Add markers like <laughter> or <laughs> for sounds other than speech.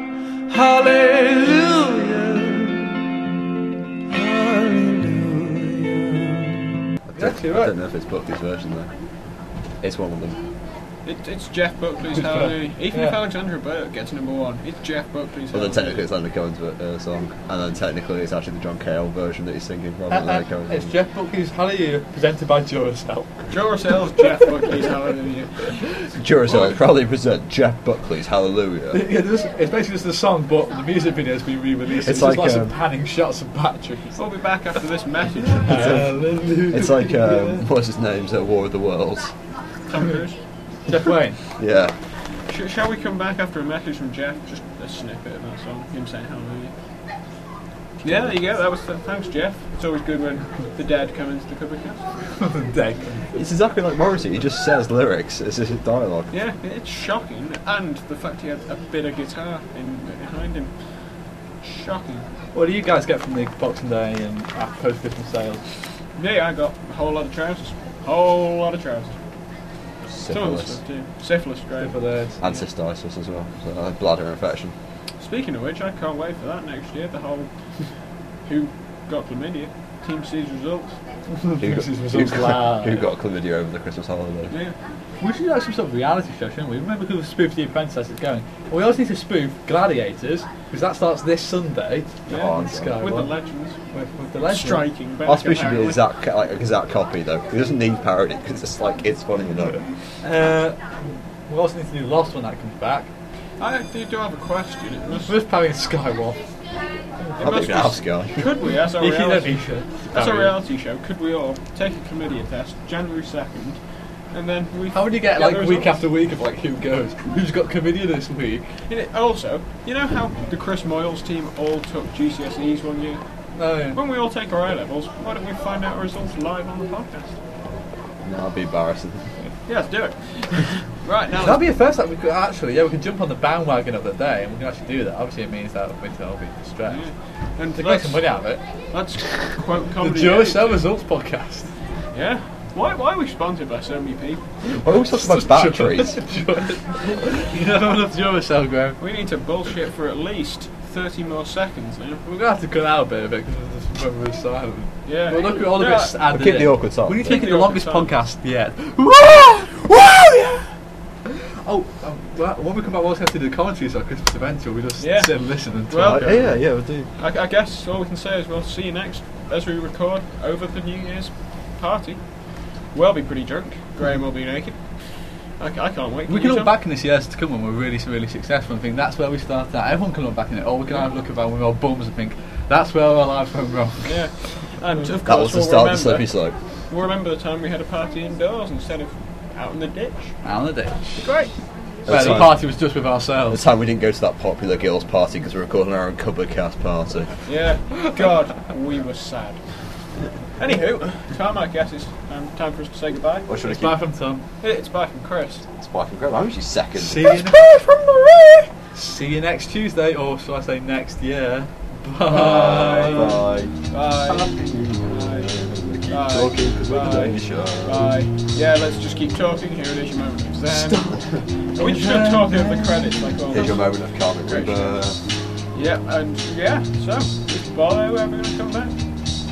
Exactly I right. don't know if it's Buckley's version though. It's one of them. It, it's Jeff Buckley's Hallelujah. Even if Yeah. Alexandra Burke gets number one, it's Jeff Buckley's Well, then technically Hallelujah. it's Leonard Cohen's ver- uh, song, and then technically it's actually the John Cale version that he's singing rather Uh, than Leonard uh, Cohen's. it's version. Jeff Buckley's Hallelujah, presented by Joe <laughs> herself. Joe Rossell's Jeff Buckley's Hallelujah. Jurors will proudly present Jeff <laughs> Buckley's Hallelujah. Yeah, this- it's basically just the song, but the music video has been re-released. It's It's, like like, lots um, of panning shots of <laughs> batteries. We'll be back after this message. Hallelujah. um, It's like um, what's his name's at War of the Worlds. Tom Cruise. Jeff Wayne. <laughs> Yeah, Sh- shall we come back after a message from Jeff? Just a snippet of that song, him saying hallelujah. Yeah, there you go. That was uh, thanks, Jeff. It's always good when the dead come into the cupboard cast. Dead. it's exactly like Morrissey. He just says lyrics. It's just dialogue. Yeah, it's shocking, and the fact he had a bit of guitar in behind him, shocking. What do you guys get from the Boxing Day and uh, post-Christmas sales? Yeah, I got a whole lot of trousers, whole lot of trousers. Some of the Syphilis stuff too. Syphilis, great. For those. and cystitis as well. So uh, bladder infection. Speaking of which, I can't wait for that next year. The whole who got chlamydia, Team C's results. Who got, This is who, results got, live. who got chlamydia over the Christmas holiday? Yeah. We should do like some sort of reality show, shouldn't we? Remember who spoofed the apprentice as it's going. We always need to spoof Gladiators, because that starts this Sunday. Yeah, Oh, with God. the legends. With, with the legend. Striking. I suppose should be an exact, co- like, exact copy though. It doesn't need parody because it's like it's funny enough. Uh, we also need to do Lost when that comes back. I actually do have a question. It must, it First parry in Skywalk. I don't must even be, ask, guy. Could we, as a If you uh, don't reality, need to. <laughs> as a reality show, could we all take a chlamydia test January 2nd and then we. How would you get the like week results? after week of like who goes? Who's got chlamydia this week? You know, also, you know how the Chris Moyles team all took GCSEs one year? Oh, yeah. When we all take our A levels, why don't we find out our results live on the podcast? That'd be embarrassing. Yeah, let's do it. <laughs> right, now. That'd be a first. Like, we could actually, yeah, we could jump on the bandwagon of the day, and we can actually do that. Obviously, it means that winter will be stretched. yeah. And To get let's, some money out of it, let's quote the comedy. Joe Aid. Show Results podcast. Yeah. Why, why are we sponsored by so many people? I always talk <laughs> about batteries. you never have enough Joe Show, Graham. We need to bullshit for at least 30 more seconds now. We're gonna have to cut out a bit of it because just when we're silent. Yeah. Well, look at all of Yeah. this. added We'll keep in. the awkward side. When you Keep think the of the awkward longest side. podcast yet. Woo! Woo! Yeah! Oh, um, well, when we come back, we'll also have to do the commentaries on Christmas Adventure. We just Yeah. sit and listen and Well- talk. Like, yeah, yeah, we do. I, I guess all we can say is we'll see you next as we record over the New Year's party. We'll be pretty drunk. Graham will be naked. I, I can't wait. we can you, look Tom? back in this year's to come when we're really, really successful and think that's where we started out. Everyone can look back in it, or we can have a look at when we were bums and think that's where our lives went wrong. Yeah. And of That was course, the we'll start of the remember, slippery slope. we'll remember the time we had a party indoors instead of out in the ditch. Out on the ditch. Great. Where the fine. party was just with The ourselves. time we didn't go to that popular girls' party because we were recording our own cupboard cast party. Yeah. God, we were sad. Anywho, time I guess is um, time for us to say goodbye. Or should I Bye from Tom. It's bye from Chris. keep spiking grab? I'm actually second. See you, Bye from Marie. see you next Tuesday, or shall I say next year? Bye. Bye. Bye. Bye. Talking because we're Bye. doing the show. Bye. Yeah, let's just keep talking. Here it is, your moment of Zen. Are we just going to talk over the credits like all Here's your moment of karmic rebirth. Yep, and yeah, so, it's Bobo, everyone come back.